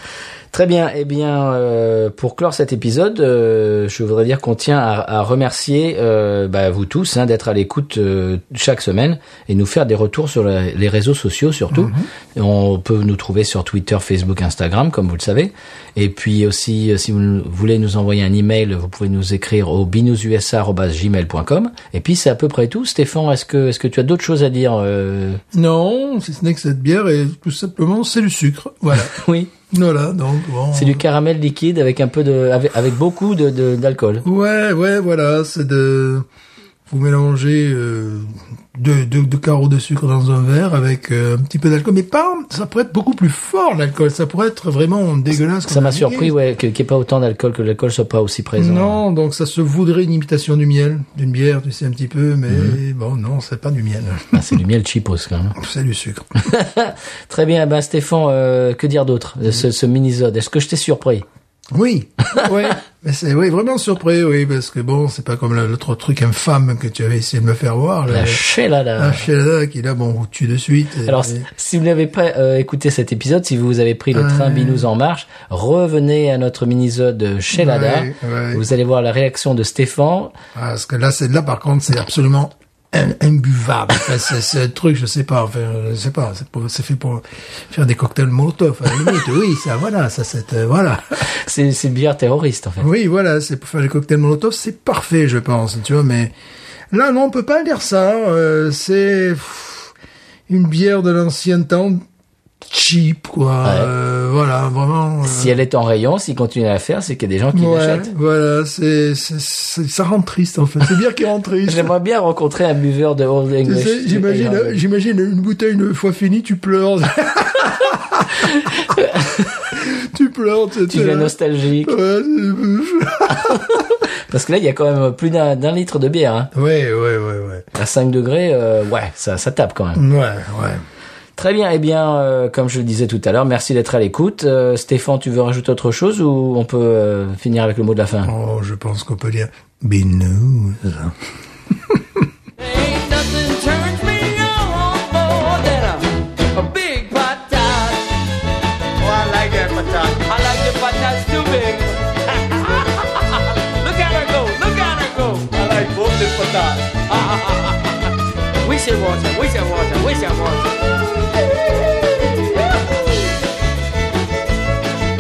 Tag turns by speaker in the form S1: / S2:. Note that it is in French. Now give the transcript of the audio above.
S1: Très bien. Eh bien, euh, pour clore cet épisode, euh, je voudrais dire qu'on tient à, à remercier euh, bah, vous tous hein, d'être à l'écoute euh, chaque semaine et nous faire des retours sur la- les réseaux sociaux surtout. Et On peut nous trouver sur Twitter, Facebook, Instagram, comme vous le savez. Et puis aussi, euh, si vous nous- voulez nous envoyer un email, vous pouvez nous écrire au binoususa@gmail.com. Et puis c'est à peu près tout. Stéphane, est-ce que est-ce que tu as d'autres choses à dire euh,
S2: Non, si ce n'est que cette bière est tout simplement c'est du sucre. Voilà.
S1: Oui.
S2: voilà, donc bon.
S1: C'est du caramel liquide avec un peu de avec, avec beaucoup de de- d'alcool.
S2: Ouais, ouais, voilà, c'est de vous mélangez euh, deux, deux, deux carreaux de sucre dans un verre avec euh, un petit peu d'alcool, mais pas, ça pourrait être beaucoup plus fort l'alcool, ça pourrait être vraiment dégueulasse.
S1: Ça
S2: comme
S1: m'a
S2: indiqué.
S1: surpris, ouais, que- qu'il n'y ait pas autant d'alcool, que l'alcool soit pas aussi présent.
S2: Non, donc ça se voudrait une imitation du miel, d'une bière, tu sais un petit peu, mais
S1: Mhm.
S2: bon, non, c'est pas du miel,
S1: Ah, c'est du miel cheapos, quand même.
S2: c'est du sucre.
S1: Très bien, ben, Stéphane, euh, que dire d'autre de ce, ce mini-zode Est-ce que je t'ai surpris
S2: Oui, ouais, mais c'est oui vraiment surpris, oui, parce que bon, c'est pas comme l'autre truc infâme que tu avais essayé de me faire voir, le,
S1: La chelada
S2: la chelada qui là, bon, vous tue de suite. et-
S1: alors,
S2: et-
S1: si vous n'avez pas euh, écouté cet épisode, si vous avez pris le train
S2: Ouais.
S1: Binous en marche, revenez à notre mini-zode chez Lada.
S2: Ouais, ouais.
S1: Vous allez voir la réaction de Stéphane.
S2: Ah, Parce que là, c'est là par contre, c'est absolument im- imbuvable. Enfin, c'est, c'est un truc, je sais pas, enfin, je sais pas, c'est, pour- c'est fait pour faire des cocktails Molotov, à la limite. Oui, ça, voilà, ça, c'est, euh, voilà.
S1: C'est c'est une bière terroriste, en fait.
S2: Oui, voilà, c'est pour faire des cocktails Molotov, c'est parfait, je pense, tu vois, mais là, non, on peut pas dire ça, euh, c'est pff, une bière de l'ancien temps cheap, quoi,
S1: Ouais.
S2: euh, voilà, vraiment. euh,
S1: Si elle est en rayon, s'ils continuent à la faire, c'est qu'il y a des gens qui
S2: ouais,
S1: l'achètent.
S2: voilà, c'est, c'est, c'est- ça rend triste, en fait. C'est bien qui rend triste.
S1: J'aimerais bien rencontrer un buveur de Old
S2: Tu
S1: English.
S2: sais, J'imagine, euh, j'imagine une bouteille une fois finie, tu pleures. tu pleures, tu
S1: Tu
S2: t'es
S1: deviens
S2: là.
S1: nostalgique.
S2: Ouais, c'est-
S1: Parce que là, il y a quand même plus d'un d'un litre de bière. Hein.
S2: ouais, ouais, ouais, ouais.
S1: À 5 degrés, euh, ouais, ça, ça tape quand même.
S2: Ouais, ouais.
S1: Très bien, eh bien, euh, comme je le disais tout à l'heure, merci d'être à l'écoute. Euh, Stéphane, tu veux rajouter autre chose ou on peut euh, finir avec le mot de la fin
S2: Oh, je pense qu'on peut dire binouze.
S3: Ain't nothing turns me on more than a, a big patat. Oh, I like that patat. I like the patats too big. look at her go, look at her go. I like both the patats. we should watch her, we should watch her, we should watch her.